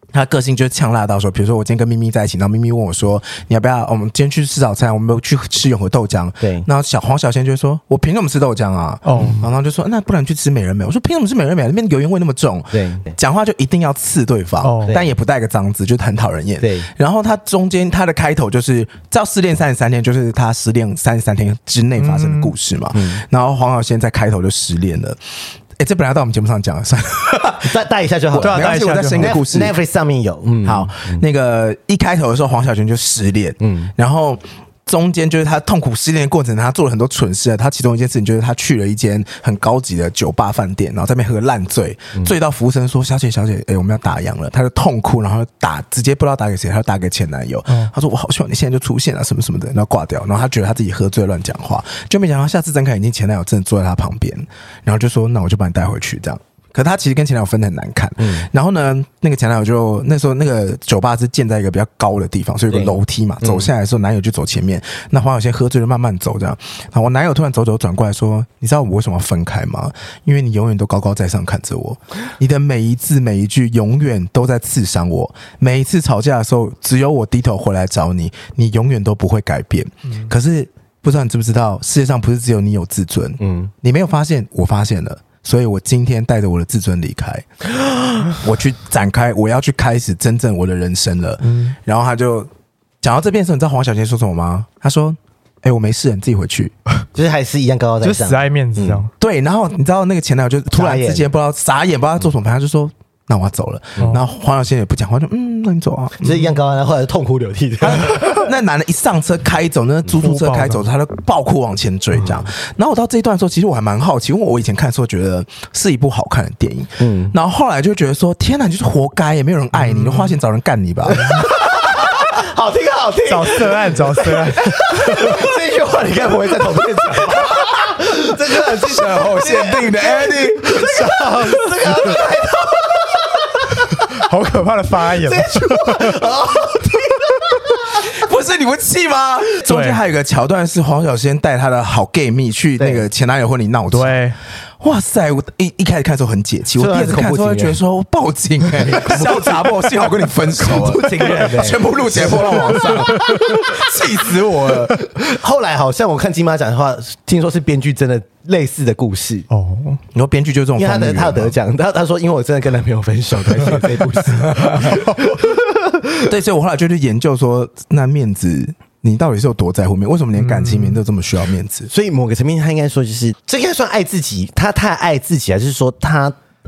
他个性就是呛辣到说，比如说我今天跟咪咪在一起，然后咪咪问我说，你要不要我们今天去吃早餐？我们有去吃永和豆浆。对然后小黄小仙就会说，我凭什么吃豆浆啊？哦哦，然后他就说那不然去吃美人美。我说凭什么吃美人美？那边油烟味那么重。对对讲话就一定要刺对方，哦但也不带个脏字，就是很讨人厌。对然后他中间他的开头就是叫失恋三十三天，就是他失恋三十三天之内发生的故事嘛。嗯然后黄晓仙在开头就失恋了。哎，这本来要到我们节目上讲了，算了。带带一下就好对啊了。 没关带系，一下我再就生一个故事。 Netflix 上面有，嗯，好，那个一开头的时候，黄小泉就失恋，嗯，然后。中间就是他痛苦失恋的过程，他做了很多蠢事啊。他其中一件事情就是他去了一间很高级的酒吧饭店，然后在那边喝烂醉，嗯醉到服务生说：“小姐，小姐，哎、我们要打烊了。”他就痛哭，然后打直接不知道打给谁，他就打给前男友。嗯他说：“我好希望你现在就出现啊，什么什么的。”然后挂掉，然后他觉得他自己喝醉乱讲话，就没想到下次睁开眼睛，前男友真的坐在他旁边，然后就说：“那我就把你带回去。”这样，可他其实跟前男友分的很难看。然后呢，那个前男友就那时候那个酒吧是建在一个比较高的地方，所以有个对楼梯嘛。走下来的时候，男友就走前面，那黄晓仙喝醉了慢慢走这样。然后我男友突然走走转过来说：“你知道我们为什么要分开吗？因为你永远都高高在上看着我，你的每一字每一句永远都在刺伤我。每一次吵架的时候，只有我低头回来找你，你永远都不会改变。可是不知道你知不知道，世界上不是只有你有自尊，嗯，你没有发现，我发现了。所以我今天带着我的自尊离 开，我去展开，我要去开始真正我的人生了。然后他就讲到这边的时候，你知道黄小仙说什么吗？他说：“哎、我没事，你自己回 去。就是还是一样高高在就上嗯死，爱面子这样。”对，然后你知道那个前男友就突然之间不知道傻眼，不嗯哦知道做什么，反正他就说：“那我要走了。然后黄小仙也不讲话，就嗯，那你走啊。嗯就是一样高高在上，后来痛哭流涕的。 那男的一上车开走，那出租车开走，他就爆嗯哭往前追这样。然后我到这一段的时候，其实我还蛮好奇，因为我以前看的时候觉得是一部好看的电影，嗯，然后后来就觉得说，天哪，你就是活该，也没有人爱你，你花钱找人干你 吧。 好听啊好听，找涉案，找涉 案，这句话你该不会在同片讲吧？这句话是然后限定的 Andy，好可怕的发言。啊不是你不气吗？中间还有一个桥段是黄小仙带她的好 gay 蜜去那个前男友婚礼闹事。对，哇塞！我一一开始看的时候很解气，我这第还二是次看的时候恐怖情人会觉得说我报警哎、欸，小杂报，幸好跟你分手了，恐怖情人欸 全部录节目到网上，气死我了！后来好像我看金马奖的话，听说是编剧真的类似的故事，哦，你说编剧就这种因为他疯女的人他有得吗奖，他他说因为我真的跟男朋友分手才写这部戏，对，所以我后来就去研究说，那面子你到底是有多在乎面？为什么连感情面都这么需要面子？所以某个层面他应该说就是这应该算爱自己，他太爱自己，还是说他，